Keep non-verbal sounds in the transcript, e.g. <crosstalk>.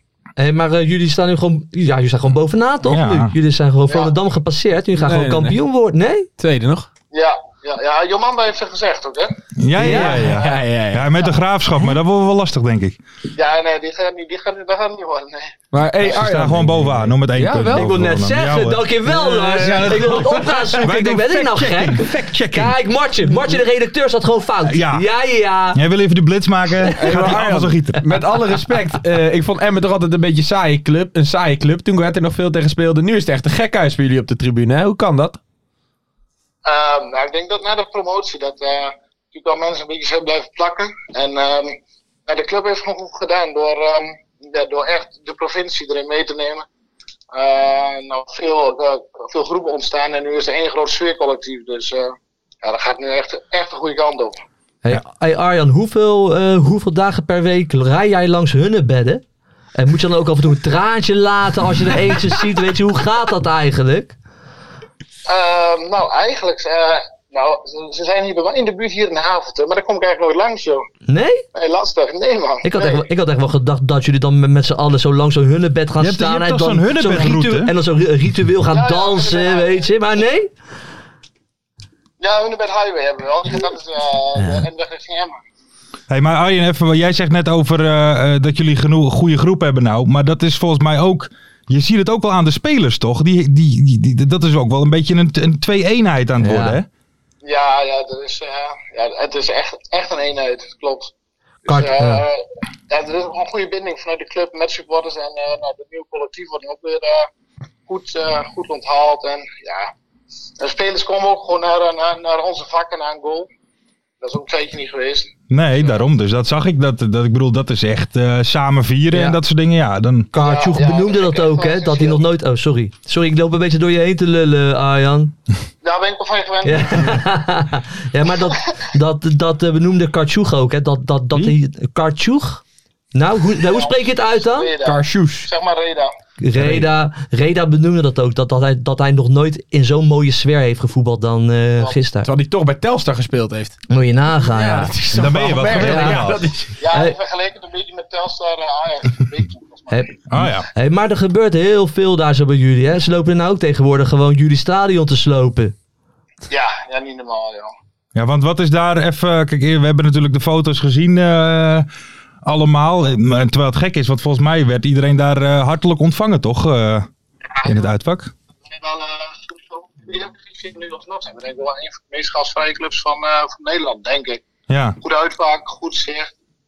Hé, maar eh, jullie staan nu gewoon, ja, jullie staan gewoon bovenaan, toch? Ja. Nu? Jullie zijn gewoon Ja. Volendam gepasseerd. Jullie gaan Nee, gewoon nee, kampioen worden. Nee? Tweede nog. Ja, ja, ja. Jomanda heeft het gezegd ook, hè? Ja, ja, ja. ja. ja, ja, ja. Ja, met de graafschap, maar dat wordt wel lastig, denk ik. Ze Ja, nee, die gaat niet, die gaat, die gaat niet worden. Nee. Maar hey, staan gewoon bovenaan, hoor, met één Ja, punt. wel. Ik wil net zeggen, dat dankjewel Lars. ja, dat- ik wil het op gaan zoeken. Wij Ik denk, doen ben ik nou gek? Fact-checking. Kijk, Martje. Martje, de redacteur, zat gewoon fout. Ja. ja, ja. Jij wil even de blitz maken, gaat hij Arjan, af als een gieter. Met alle respect, eh, ik vond Emmen toch altijd een beetje een saaie club. Een saaie club. Toen werd er nog veel tegen speelde. Nu is het echt een gekhuis voor jullie op de tribune. Hè? Hoe kan dat? Ehm, nou, ik denk dat na de promotie dat eh, natuurlijk wel mensen een beetje zijn blijven plakken. En ehm, ja, de club heeft gewoon goed gedaan door, ehm, ja, door echt de provincie erin mee te nemen. Eh, nou, veel, eh, veel groepen ontstaan en nu is er één groot sfeercollectief. Dus eh, ja, dat gaat nu echt, echt de goede kant op. Hey, hey, Arjan, hoeveel, eh, hoeveel dagen per week rij jij langs hunne bedden? En moet je dan ook af en toe een traantje laten als je er eentje ziet? Weet je, hoe gaat dat eigenlijk? Ehm, nou, eigenlijk, eh, nou, ze- ze zijn hier bij mij in de buurt hier in Havelte, maar daar kom ik eigenlijk nooit langs, joh. Nee? Nee, lastig. Nee, man. Ik had, Nee. echt, wel- ik had echt wel gedacht dat jullie dan met, met z'n allen zo lang zo'n hunnebed gaan Je hebt- je staan. hebt en, toch dan zo'n hunnebedroute? ritueel- en dan zo'n ri- ritueel gaan Ja, ja, dansen, ja, ja. weet je. Maar nee? Ja, Hunebed Highway hebben we wel. En dat is eh de N-weg richting Emmen. Hey, maar Arjen, even, wat jij zegt net over eh, eh, dat jullie genoeg goede groep hebben nou. Maar dat is volgens mij ook Je ziet het ook wel aan de spelers, toch? Die, die, die, die- dat is ook wel een beetje een, een twee-eenheid aan het Ja. worden, hè? Ja, ja, er is, eh, ja het is echt, echt een eenheid, klopt. Kart, Dus, eh, ja. ja, er is een goede binding vanuit de club met supporters en eh nou, het nieuwe collectief wordt ook weer eh, goed, eh, goed onthaald. En, ja. de spelers komen ook gewoon naar, eh, naar, naar onze vakken, naar een goal. Dat is ook een tijdje niet geweest. Nee, daarom. Dus dat zag ik. Dat, dat, ik bedoel, dat is echt eh, samen vieren Ja. en dat soort dingen. Ja, dan... Kaartjoeg Ja, ja, benoemde dat dat is echt ook, wel hè? Dat hij essentieel. nog nooit... Oh, sorry. Sorry, ik loop een beetje door je heen te lullen, Arjan. Daar ben ik wel van gewend. Ja, <laughs> ja maar dat, dat, dat eh, benoemde Kartjoeg ook, hè? Dat, dat, dat hij... Kartjoeg? Nou, hoe, nou, hoe spreek je het uit dan? Reda. Karsjoes. Zeg maar Reda. Reda, Reda benoemde dat ook. Dat, dat, hij, dat hij nog nooit in zo'n mooie sfeer heeft gevoetbald dan eh, gisteren. Terwijl hij toch bij Telstar gespeeld heeft. Moet je nagaan, ja. is Dan ben je wel wat gewend. merkelijk. Ja, Ja, dat is... Ja, Hey. ik vergelijk het een beetje met Telstar eh, Ajax. Een beetje, volgens mij. Hey, Ah ja. hey, maar er gebeurt heel veel daar zo bij jullie, hè? Ze lopen nou ook tegenwoordig gewoon jullie stadion te slopen. Ja, ja, niet normaal, joh. Ja, want wat is daar even... Kijk, we hebben natuurlijk de foto's gezien eh, allemaal. En, maar terwijl het gek is, want volgens mij werd iedereen daar eh, hartelijk ontvangen, toch? eh, in het uitvak. zijn wel eh, sowieso- ik zie het nu alsnog zijn. We denk wel een van de meest gastvrije clubs van, eh, van Nederland, denk ik. Ja. Goed uitvaak, goed zicht.